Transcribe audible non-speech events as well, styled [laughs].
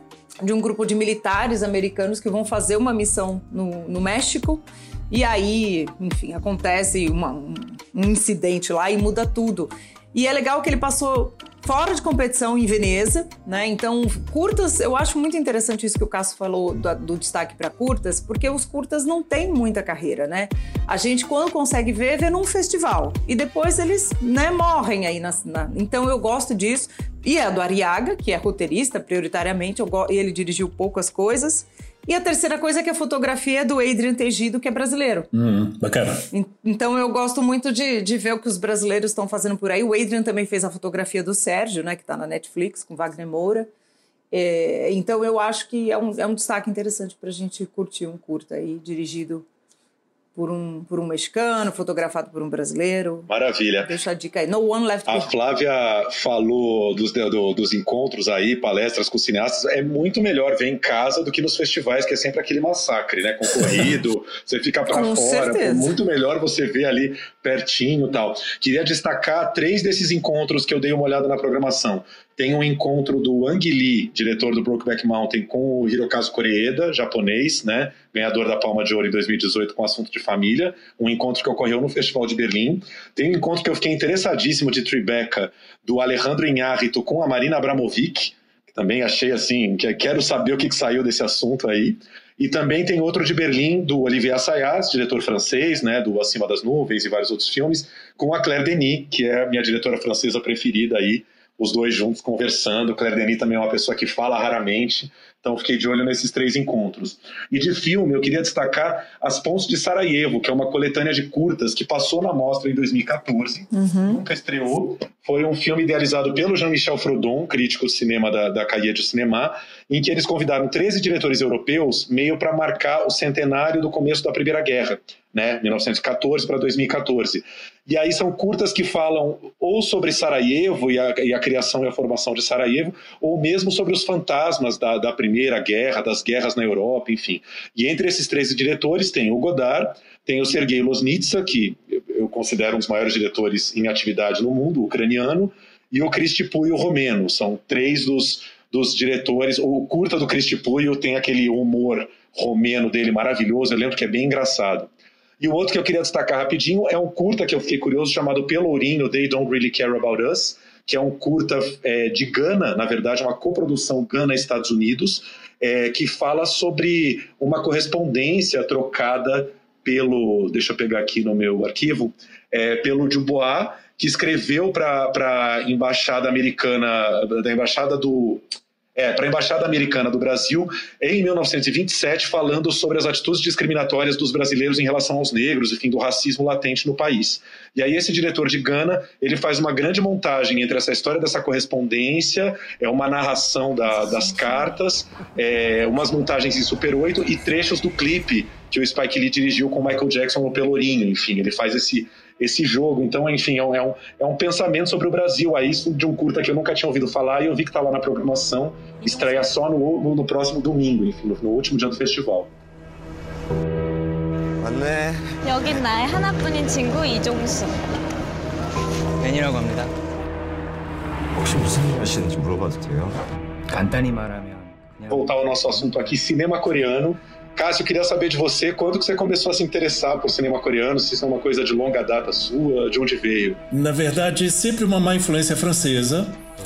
de um grupo de militares americanos que vão fazer uma missão no, no México. E aí, enfim, acontece uma, um, um incidente lá e muda tudo. E é legal que ele passou fora de competição em Veneza, né? Então, curtas, eu acho muito interessante isso que o Cássio falou do, do destaque para curtas, porque os curtas não têm muita carreira, né? A gente, quando consegue ver, vê num festival. E depois eles né, morrem aí. Na, na... Então, eu gosto disso. E é do Ariaga, que é roteirista, prioritariamente, eu go... ele dirigiu poucas coisas. E a terceira coisa é que a fotografia é do Adrian Tegido, que é brasileiro. Hum, bacana. Então eu gosto muito de, de ver o que os brasileiros estão fazendo por aí. O Adrian também fez a fotografia do Sérgio, né, que está na Netflix, com Wagner Moura. É, então eu acho que é um, é um destaque interessante para a gente curtir um curta aí, dirigido por um, por um mexicano, fotografado por um brasileiro. Maravilha. Deixa a dica aí. No One Left A Flávia falou dos, do, dos encontros aí, palestras com cineastas. É muito melhor ver em casa do que nos festivais, que é sempre aquele massacre, né? Concorrido, [laughs] você fica para fora. Certeza. muito melhor você ver ali pertinho tal. Queria destacar três desses encontros que eu dei uma olhada na programação. Tem um encontro do Ang Lee, diretor do Brokeback Mountain, com o Hirokazu Koreeda, japonês, né, ganhador da Palma de Ouro em 2018 com assunto de família, um encontro que ocorreu no Festival de Berlim. Tem um encontro que eu fiquei interessadíssimo de Tribeca, do Alejandro Inhárrito com a Marina Abramovic, que também achei assim, que quero saber o que, que saiu desse assunto aí. E também tem outro de Berlim, do Olivier Assayas, diretor francês, né, do Acima das Nuvens e vários outros filmes, com a Claire Denis, que é a minha diretora francesa preferida aí, os dois juntos conversando. Claire Denis também é uma pessoa que fala raramente, então fiquei de olho nesses três encontros. E de filme, eu queria destacar As Pontes de Sarajevo, que é uma coletânea de curtas que passou na mostra em 2014, uhum. nunca estreou. Foi um filme idealizado pelo Jean-Michel Frodon, crítico de cinema da, da Cahiers de Cinema, em que eles convidaram 13 diretores europeus meio para marcar o centenário do começo da Primeira Guerra, né, 1914 para 2014. E aí são curtas que falam ou sobre Sarajevo e a, e a, criação e a formação de Sarajevo, ou mesmo sobre os fantasmas da, da Primeira Guerra, das guerras na Europa, enfim. E entre esses 13 diretores tem o Godard, tem o Sergei Loznitsa, que eu considero um dos maiores diretores em atividade no mundo, ucraniano, e o Cristi Puio romeno. São três dos, dos diretores. O curta do Cristi Puio tem aquele humor romeno dele maravilhoso, eu lembro que é bem engraçado. E o outro que eu queria destacar rapidinho é um curta que eu fiquei curioso chamado Pelourinho, They Don't Really Care About Us, que é um curta é, de Gana, na verdade, uma coprodução Gana-Estados Unidos, é, que fala sobre uma correspondência trocada pelo, deixa eu pegar aqui no meu arquivo, é, pelo Dubois, que escreveu para a embaixada americana, da embaixada do é, para a Embaixada Americana do Brasil em 1927, falando sobre as atitudes discriminatórias dos brasileiros em relação aos negros, enfim, do racismo latente no país. E aí esse diretor de Gana, ele faz uma grande montagem entre essa história dessa correspondência, é uma narração da, das cartas, é, umas montagens em Super 8 e trechos do clipe que o Spike Lee dirigiu com Michael Jackson no Pelourinho, enfim, ele faz esse esse jogo. Então, enfim, é, é um, é um, pensamento sobre o Brasil aí, de um curta que eu nunca tinha ouvido falar e eu vi que tá lá na programação, estreia só no, no, no próximo domingo, enfim, no, no último dia do festival. 맞네. 여긴 나의 하나뿐인 친구 이종수. 합니다. 혹시 무슨 하시는지 물어봐도 돼요? 간단히 말하면. Voltar ao nosso assunto aqui, cinema coreano. Cássio, queria saber de você quando que você começou a se interessar por cinema coreano, se isso é uma coisa de longa data sua, de onde veio? Na verdade, sempre uma má influência francesa.